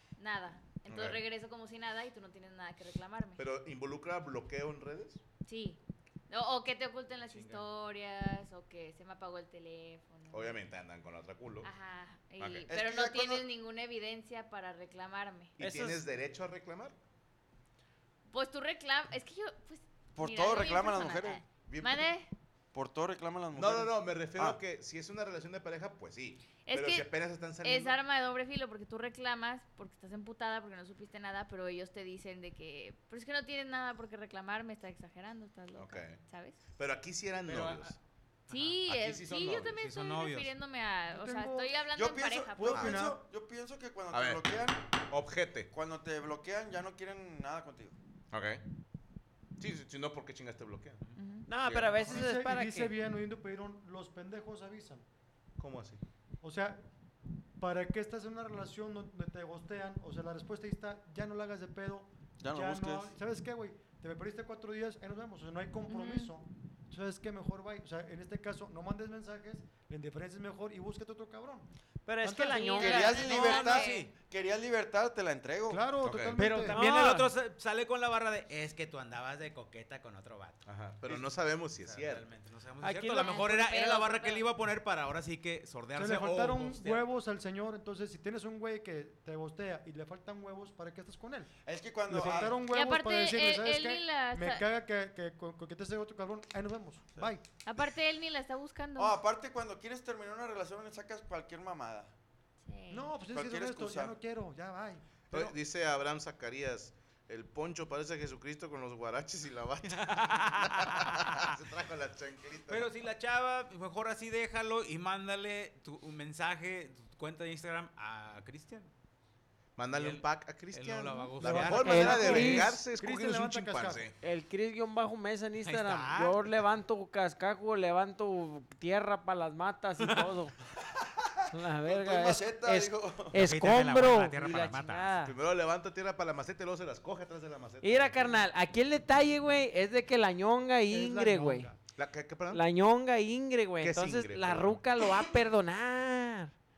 nada. Entonces Ok. regreso como si nada y tú no tienes nada que reclamarme. ¿Pero involucra bloqueo en redes? Sí. O, o que te oculten las historias, o que se me apagó el teléfono. Obviamente andan con otra culo. Ajá. y- Ok. Es Pero que no ya cuando- tienes ninguna evidencia para reclamarme. ¿Y Eso tienes es- derecho a reclamar? Pues tú reclamas. Es que yo, pues. Por mira, todo yo bien reclaman las personal, mujeres. ¿eh? Bien- Mande. Por todo reclaman las No, mujeres. no, no, me refiero Ah. a que si es una relación de pareja, pues sí. Es pero que si apenas están Es saliendo. arma de doble filo porque tú reclamas porque estás emputada, porque no supiste nada, pero ellos te dicen de que. Pero es que no tienes nada por qué reclamarme, estás exagerando, estás loca. Ok. ¿Sabes? Pero aquí sí eran Pero, novios. ah, Sí, Aquí eh, sí sí, son yo novios, también sí son estoy novios. refiriéndome a. Yo o sea, tengo- estoy hablando Yo en pienso, pareja. ¿puedo pues. opinar? pienso- yo pienso que cuando A te ver. bloquean, ah, Objete. cuando te bloquean ya no quieren nada contigo. Ok. Sí, si, si no, ¿por qué chingas te bloquean? Ujú. No, Sí. pero a veces Dice, es para y dice que... bien, oyendo pidieron, los pendejos avisan. ¿Cómo así? O sea, ¿para qué estás en una relación donde te gostean? O sea, la respuesta ahí está, ya no la hagas de pedo. Ya no busques. ¿Sabes qué, güey? Te me perdiste cuatro días, ahí nos vemos. O sea, no hay compromiso. ¿Sabes qué? Mejor bye. O sea, en este caso, no mandes mensajes, la indiferencia es mejor y búscate otro cabrón. Pero es que la Antes- ñonga... Querías ¿Querías no, libertad? no, sí. ¿Querías libertad? Te la entrego. Claro, Ok. totalmente. Pero también- También el No. otro sa- sale con la barra de es que tú andabas de coqueta con otro vato. Ajá. Pero no sabemos si O es sea, cierto. realmente, no sabemos si es Aquí cierto. lo- A lo mejor era, era la Pero- barra que pero- él iba a poner para ahora sí que Se sordearse. le o faltaron gostear. huevos al señor, entonces si tienes un güey que te gostea y le faltan huevos, ¿para qué estás con él? Es que Le cuando. ah, faltaron Y huevos aparte, para decirle, él- ¿sabes él qué? ni la- Me caga que, que, co- co- que te sea otro cabrón, ahí nos vemos. Bye. Aparte, él ni la está buscando. oh, Ah, aparte, cuando quieres terminar una relación, le sacas cualquier mamada. Eh. Sí. No, pues es que Cualquier es esto, excusa. ya no quiero, ya bye. Oye, Dice Abraham Zacarías. El poncho parece Jesucristo con los guaraches y la bata. Se trajo la chanclita. Pero si la chava, mejor así déjalo y mándale tu, un mensaje, tu cuenta de Instagram a Cristian. Mándale Él- un pack a Él Cristian. no la va a la gozar. mejor El manera de Chris- vengarse es Cristian cogiéndose un levanta chimpancé. El Chris-Mesa en Instagram. está. Yo levanto cascajo, levanto tierra para las matas y todo. La verga. Con Es, maceta, es- digo. Quítate la escombro. guapa, tierra y para la las matas. chingada. Primero levanta tierra para la maceta y luego se las coge atrás de la maceta. Mira, carnal, aquí el detalle, güey, es de que la ñonga Es la Ingre, güey. ñonga. La- ¿qué, qué, perdón? La ñonga Ingre, güey. ¿Qué es Entonces Ingre, la perdón? ruca lo va a perdonar.